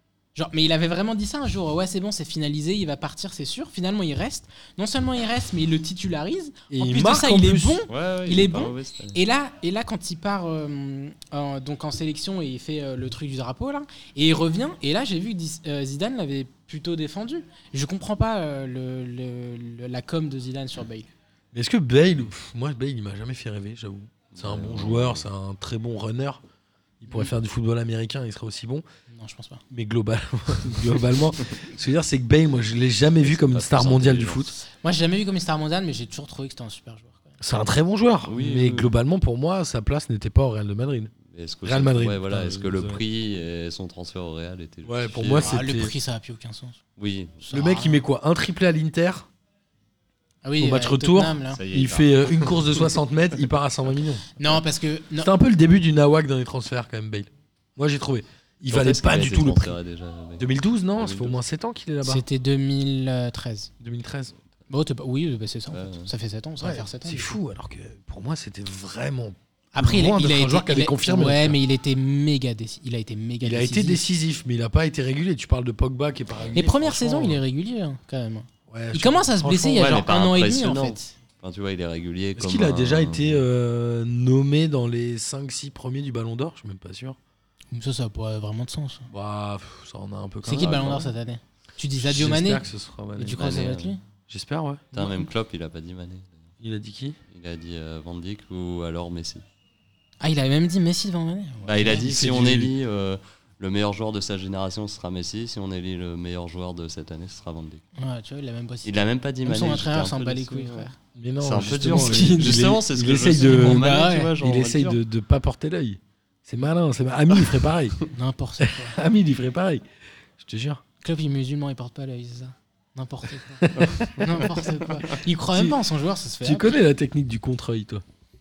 Genre, mais il avait vraiment dit ça un jour Ouais, c'est bon, c'est finalisé, il va partir, c'est sûr. Finalement, il reste. Non seulement il reste, mais il le titularise. Et en il plus de marque ça, en il plus. est bon. Ouais, ouais, il est pas bon. mauvais, cette année. Et là, et là, quand il part euh, en- donc en sélection et il fait euh, le truc du drapeau là, et il revient, et là j'ai vu que Dis- euh, Zidane l'avait plutôt défendu. Je comprends pas euh, le- le- le- la com de Zidane sur Bale. Mais est-ce que Bale, pff, moi Bale il m'a jamais fait rêver, j'avoue. C'est un bon joueur, c'est un très bon runner. Il pourrait Mhm. faire du football américain, il serait aussi bon. Non, je pense pas. Mais globalement, globalement ce que je veux dire, c'est que Bale, moi je l'ai jamais vu comme une pas star plus mondiale du intelligent. foot. Moi, j'ai jamais vu comme une star mondiale, mais j'ai toujours trouvé que c'était un super joueur. quoi. C'est un très bon joueur. Oui, mais oui, oui. globalement, pour moi, sa place n'était pas au Real de Madrid. Est-ce que Real c'est- Madrid. ouais, voilà, Putain, est-ce que le désolé. prix et son transfert au Real était Ouais, pour justifié moi, Ah, le C'était- prix, ça n'a plus aucun sens. Oui, Ça Le sert à mec, il rien. met quoi Un triplé à l'Inter Ah oui, au euh, match retour, Tottenham, là. ça y est. Il part. fait euh, une course de 60 mètres, il part à 120 millions. Non, parce que non, C'était un peu le début du Nawak dans les transferts, quand même, Bale. Moi, j'ai trouvé. Il Quand valait est-ce qu'il pas a du été tout le prix. transféré déjà, le mec 2012, non Ça fait au 2012. moins 7 ans qu'il est là-bas. c'était 2013. 2013. Bon, t'es pas- oui, bah, c'est ça. en Ouais, fait. ouais. Ça fait 7 ans, ça va Euh, Ouais, faire 7 ans. c'est fou, alors que pour moi, c'était vraiment. Après, il a, Loin il a d'être un été, joueur qui avait il a- confirmé. Ouais, mais il était méga décisif. Il a été méga Il a décisif. été décisif, mais il a pas été régulier. Tu parles de Pogba qui est pas régulier. Les premières franchement, euh, saisons, euh, il est régulier hein, quand même. ouais, je Il sais commence pas. à se blesser il y Franchement, a ouais, genre mais pas un an et demi en impressionnant. fait. Enfin, tu vois, il est régulier. Est-ce comme qu'il a un- déjà été euh, nommé dans les 5-6 premiers du Ballon d'Or Je suis même pas sûr. Ça, ça n'a pas vraiment de sens. Bah, pff, ça en a un peu quand C'est qui même. le ballon d'or ouais. cette année Tu dis Sadio Mané J'espère que ce sera Mané. Et tu euh, crois que ça Mané, va être ouais. lui J'espère, ouais. Putain, même Klopp, il a pas dit Mané. Il a dit qui Il a dit euh, Van Dijk ou alors Messi. Ah, il avait même dit Messi devant Mané. Bah, il a dit c'est si on du- élit euh, le meilleur joueur de sa génération, ce sera Messi. Si on élit le meilleur joueur de cette année, ce sera Van Dijk. Ouais, tu vois, il a même pas cité. Il a même pas dit Même Mané. son j'étais un entraîneur s'en peu bat les déçu, couilles, ouais. frère. Mais non, C'est un peu justement, dur. il- il- Justement, c'est ce il que je essaye me suis de- dit pour Bah Mané, ouais, tu vois, genre, on Il va le essaye dire. de ne pas porter l'œil. C'est malin, c'est malin. Ami, il ferait pareil. N'importe quoi. Ami, il ferait pareil. Je te jure. Club, il est musulman, il porte pas l'œil, c'est ça N'importe quoi. N'importe quoi. Il croit même Tu- pas en son joueur, ça se fait. Tu appeler. connais la technique du contre-œil, toi